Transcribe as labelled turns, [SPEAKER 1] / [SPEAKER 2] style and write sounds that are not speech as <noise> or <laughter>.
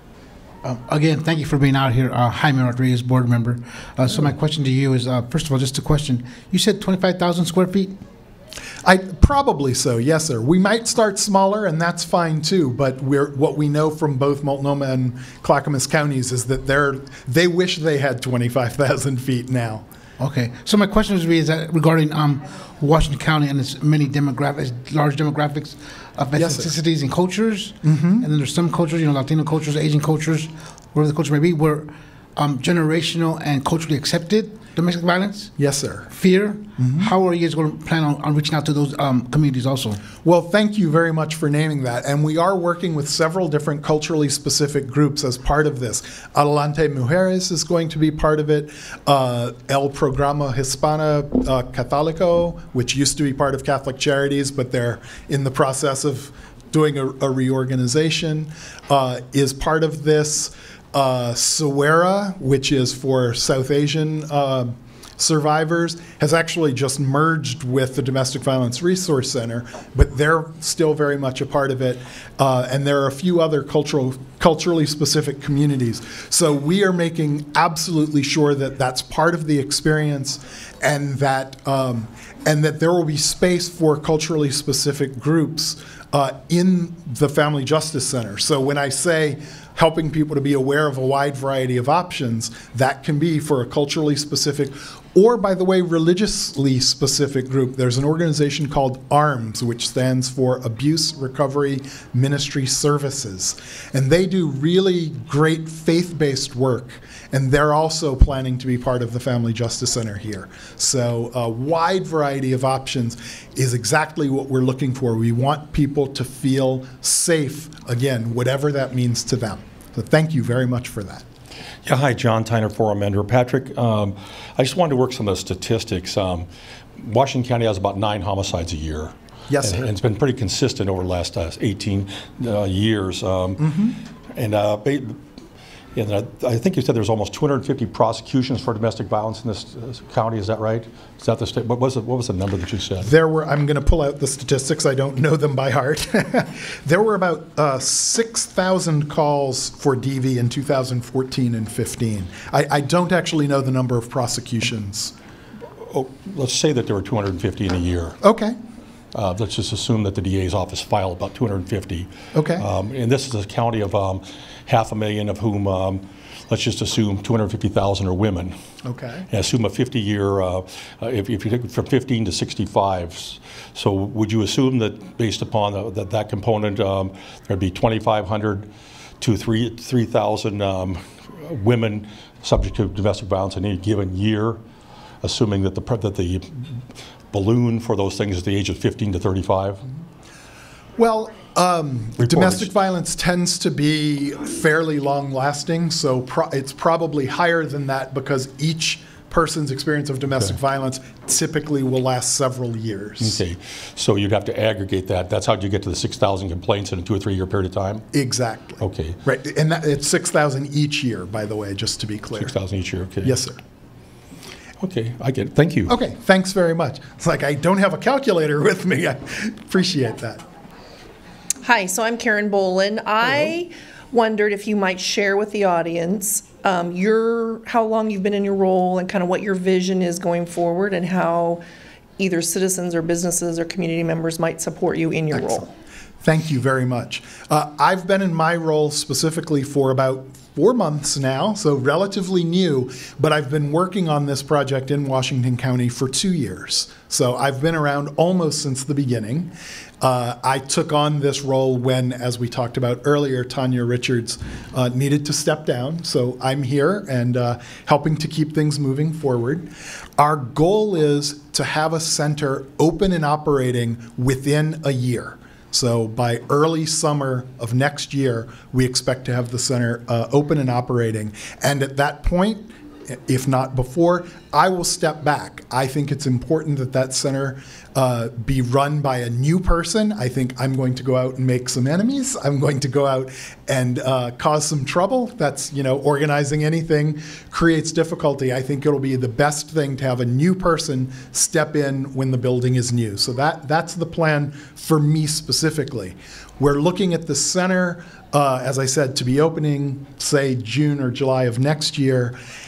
[SPEAKER 1] Um, Again, thank you for being out here, uh, Jaime Rodriguez, board member. Uh, So my question to you is, uh, first of all, just a question. You said 25,000 square feet?
[SPEAKER 2] I probably so, yes, sir. We might start smaller, and that's fine too. But we're what we know from both Multnomah and Clackamas counties is that they're they wish they had twenty five thousand feet now.
[SPEAKER 1] Okay. So my question would be is that regarding um, Washington County and its many demographics, large demographics of
[SPEAKER 2] Yes,
[SPEAKER 1] ethnicities and cultures,
[SPEAKER 2] Mhm.
[SPEAKER 1] and then there's some cultures, you know, Latino cultures, Asian cultures, whatever the culture may be, where um, generational and culturally accepted domestic violence,
[SPEAKER 2] Yes, sir.
[SPEAKER 1] fear. How are you guys going to plan on, on reaching out to those um, communities also?
[SPEAKER 2] Well, thank you very much for naming that. And we are working with several different culturally specific groups as part of this. Adelante Mujeres is going to be part of it. Uh, El Programa Hispano uh, Católico, which used to be part of Catholic Charities, but they're in the process of doing a, a reorganization, uh, is part of this. Uh, Sawera, which is for South Asian uh, survivors has actually just merged with the Domestic Violence Resource Center, but they're still very much a part of it. Uh, and there are a few other cultural, culturally specific communities. So we are making absolutely sure that that's part of the experience, and that um, and that there will be space for culturally specific groups uh, in the Family Justice Center. So when I say helping people to be aware of a wide variety of options, that can be for a culturally specific or, by the way, religiously specific group. There's an organization called ARMS, which stands for Abuse Recovery Ministry Services. And they do really great faith based work. And they're also planning to be part of the Family Justice Center here. So, a wide variety of options is exactly what we're looking for. We want people to feel safe, again, whatever that means to them. So, thank you very much for that.
[SPEAKER 3] Yeah, hi, John Tyner, Forum Member. Patrick, um, I just wanted to work some of the statistics. Um, Washington County has about nine homicides a year.
[SPEAKER 2] Yes,
[SPEAKER 3] and,
[SPEAKER 2] sir.
[SPEAKER 3] and it's been pretty consistent over the last uh, 18 uh, years. Um,
[SPEAKER 2] Mhm.
[SPEAKER 3] And uh, and I think you said there's almost 250 prosecutions for domestic violence in this uh, county. Is that right? Is that the state? What was the, what was the number that you said?
[SPEAKER 2] There were, I'm going to pull out the statistics, I don't know them by heart. <laughs> there were about uh, 6,000 calls for DV in 2014 and 15. I, I don't actually know the number of prosecutions.
[SPEAKER 3] Oh, let's say that there were 250 in a year.
[SPEAKER 2] Okay.
[SPEAKER 3] Uh, let's just assume that the DA's office filed about 250.
[SPEAKER 2] Okay.
[SPEAKER 3] Um, and this is a county of um, half a million, of whom um, let's just assume 250,000 are women.
[SPEAKER 2] Okay.
[SPEAKER 3] And assume a 50-year, uh, uh, if, if you take it from 15 to 65. So would you assume that based upon the, that, that component, um, there'd be 2,500 to 3 3,000 um, women subject to domestic violence in any given year, assuming that the that the balloon for those things at the age of 15 to 35?
[SPEAKER 2] Well, um, domestic violence tends to be fairly long lasting, so pro- it's probably higher than that because each person's experience of domestic
[SPEAKER 3] Okay.
[SPEAKER 2] violence typically will last several years.
[SPEAKER 3] Okay, so you'd have to aggregate that. That's how you get to the 6,000 complaints in a two or three year period of time?
[SPEAKER 2] Exactly.
[SPEAKER 3] Okay.
[SPEAKER 2] Right, and that, it's 6,000 each year, by the way, just to be clear.
[SPEAKER 3] 6,000 each year, okay.
[SPEAKER 2] Yes, sir.
[SPEAKER 3] Okay, I get it. Thank you.
[SPEAKER 2] Okay, thanks very much. It's like I don't have a calculator <laughs> with me. I appreciate that.
[SPEAKER 4] Hi, so I'm Karen Bolin. I wondered if you might share with the audience um, your how long you've been in your role and kind of what your vision is going forward, and how either citizens or businesses or community members might support you in your role.
[SPEAKER 2] Thank you very much. Uh, I've been in my role specifically for about four months now, so relatively new, but I've been working on this project in Washington County for two years. So I've been around almost since the beginning. Uh, I took on this role when, as we talked about earlier, Tanya Richards uh, needed to step down. So I'm here and uh, helping to keep things moving forward. Our goal is to have a center open and operating within a year. So by early summer of next year, we expect to have the center uh, open and operating. And at that point, if not before, I will step back. I think it's important that that center uh, be run by a new person. I think I'm going to go out and make some enemies. I'm going to go out and uh, cause some trouble. That's, you know, organizing anything creates difficulty. I think it'll be the best thing to have a new person step in when the building is new. So that, that's the plan for me specifically. We're looking at the center, uh, as I said, to be opening, say, June or July of next year.